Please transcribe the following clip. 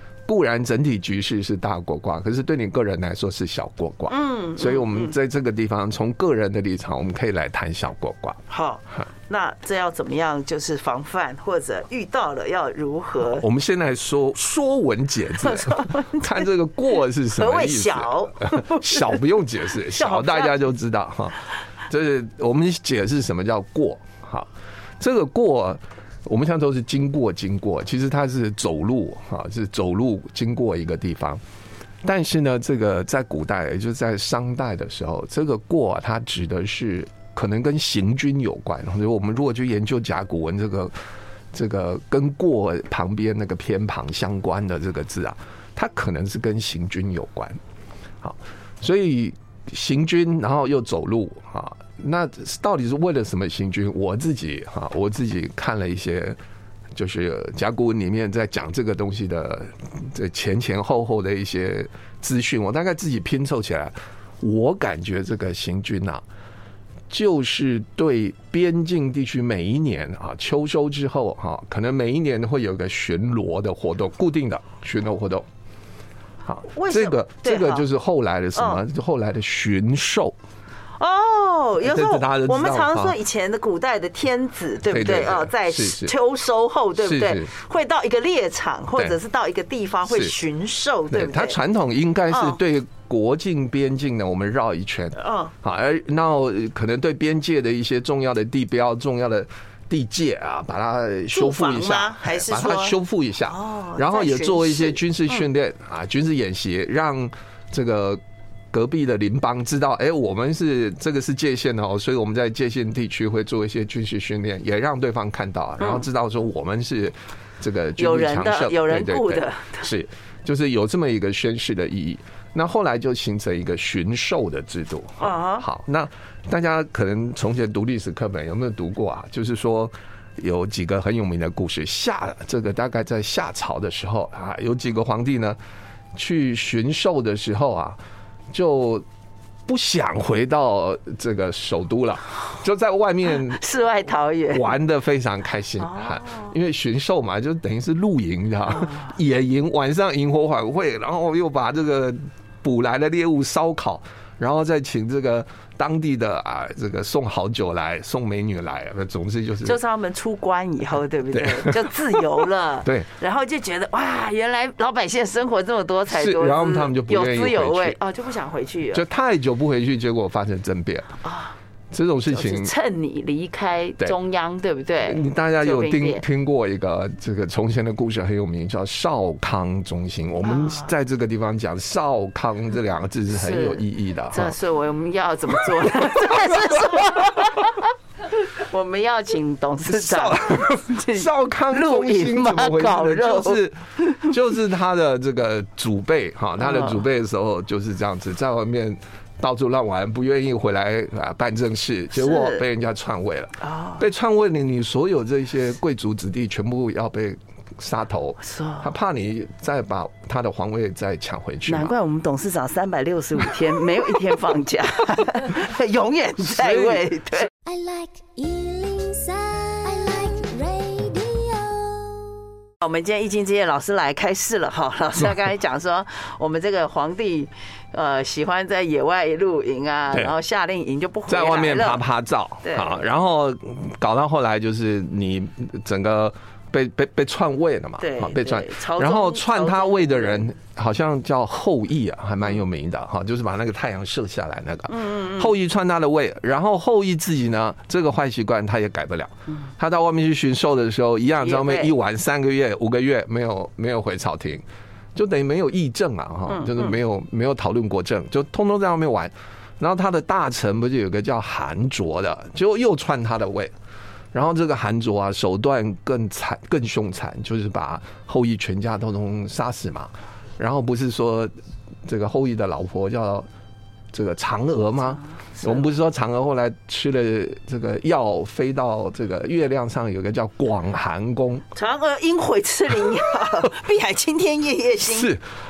固然整体局势是大过卦，可是对你个人来说是小过卦。嗯，所以我们在这个地方，从个人的立场，我们可以来谈小过卦。好，那这要怎么样？就是防范或者遇到了要如何？我们先来说 说文解字，看这个“过”是什何么谓意思。小？小不用解释，小大家就知道哈。就是我们解释什么叫过，哈，这个过。我们现在都是经过经过，其实它是走路哈，是走路经过一个地方。但是呢，这个在古代，也就是在商代的时候，这个“过”啊，它指的是可能跟行军有关。所以我们如果去研究甲骨文这个这个跟“过”旁边那个偏旁相关的这个字啊，它可能是跟行军有关。好，所以行军，然后又走路啊，那到底是为了什么行军？我自己哈、啊，我自己看了一些，就是甲骨文里面在讲这个东西的这前前后后的一些资讯，我大概自己拼凑起来，我感觉这个行军啊。就是对边境地区每一年啊，秋收之后哈、啊，可能每一年会有一个巡逻的活动，固定的巡逻活动。好为，什这么个对这个哈就是后来的什嗯么？就后来的巡狩，哦，有时候这这大家都知道我们常说哈以前的古代的天子，对不对对？对对哦，在是是秋收后，对不是对是？会到一个猎场，或者对是到一个地方会是巡狩，对不它对？传统应该是嗯对国境边境呢，我们绕一圈，嗯，好，而那可能对边界的一些重要的地标、重要的地界啊，把它修复一驻防下哎吗，还是把它说修复一下哦，然后也在巡做一些视嗯军事训练啊、军事演习，让这个。隔壁的邻邦知道，哎、我们是这个是界限哦，所以我们在界限地区会做一些军事训练，也让对方看到，啊然后知道说我们是这个嗯军有力人强的盛有人对对雇对的是，就是有这么一个宣誓的意义。那后来就形成一个巡狩的制度。啊哈好，那大家可能从前读历史课本有没有读过啊？就是说。有几个很有名的故事，夏这个大概在夏朝的时候啊，有几个皇帝呢，去巡狩的时候啊，就不想回到这个首都了，就在外面世外桃源。 玩的非常开心哦哈，因为巡狩嘛，就等于是露营的、哦 野营，晚上萤火晚会，然后又把这个捕来的猎物烧烤，然后再请这个当地的啊，这个送好酒来，送美女来，总之就是就是他们出关以后，对不对？ 就自由了。 对，然后就觉得哇，原来老百姓生活这么多才是多姿，然后他们就不有愿意滋有回味去哦，就不想回去了就。太久不回去，结果发生政变啊，这种事哦就是情。趁你离开对中央，对不对？你大家有就被听灭听过一个这个从前的故事很有名，叫少康中心。我们在这个地方讲少康这两个字是很有啊是意义的。哈。这是我们要怎么做 呢？这是什么？我们要请董事长 少。少康中心怎么回录影吗烤事呢？肉就是就是他的这个祖辈嗯哈，他的祖辈的时候就是这样子，在外面到处乱玩，不愿意回来啊办正事，结果被人家篡位了。哦，被篡位的你所有这些贵族子弟全部要被杀头，是他哦怕你再把他的皇位再抢回去嘛。难怪我们董事长三百六十五天没有一天放 假，永远在位。对， I like Ealing Sound. I like radio. 我们今天易经之夜老师来开示了哈。老师刚才讲 说，我们这个皇帝呃喜欢在野外露营啊，对然后夏令营就不回来在了。外面啪啪照对，好，然后搞到后来就是你整个被被被篡位了嘛，对好被篡对朝，然后中篡他位的朝人好像叫后羿啊，还蛮有名的哈，就是把那个太阳射下来那个，嗯嗯，后羿篡他的位，然后后羿自己呢，这个坏习惯他也改不了，他到外面去巡狩的时候，一样也在外面被一玩三个月五个月没有没有回朝廷，就等于没有议政啊哈，就是没有没有讨论国政，就通通在外面玩。然后他的大臣不就有个叫韩卓的，结果又篡他的位，然后这个韩卓啊，手段更惨、更凶残，就是把后羿全家通通杀死嘛。然后不是说这个后羿的老婆叫这个嫦娥吗？我们不是说嫦娥后来吃了这个药，飞到这个月亮上，有个叫广寒宫，嫦娥应悔吃灵药， 碧海青天夜夜心。是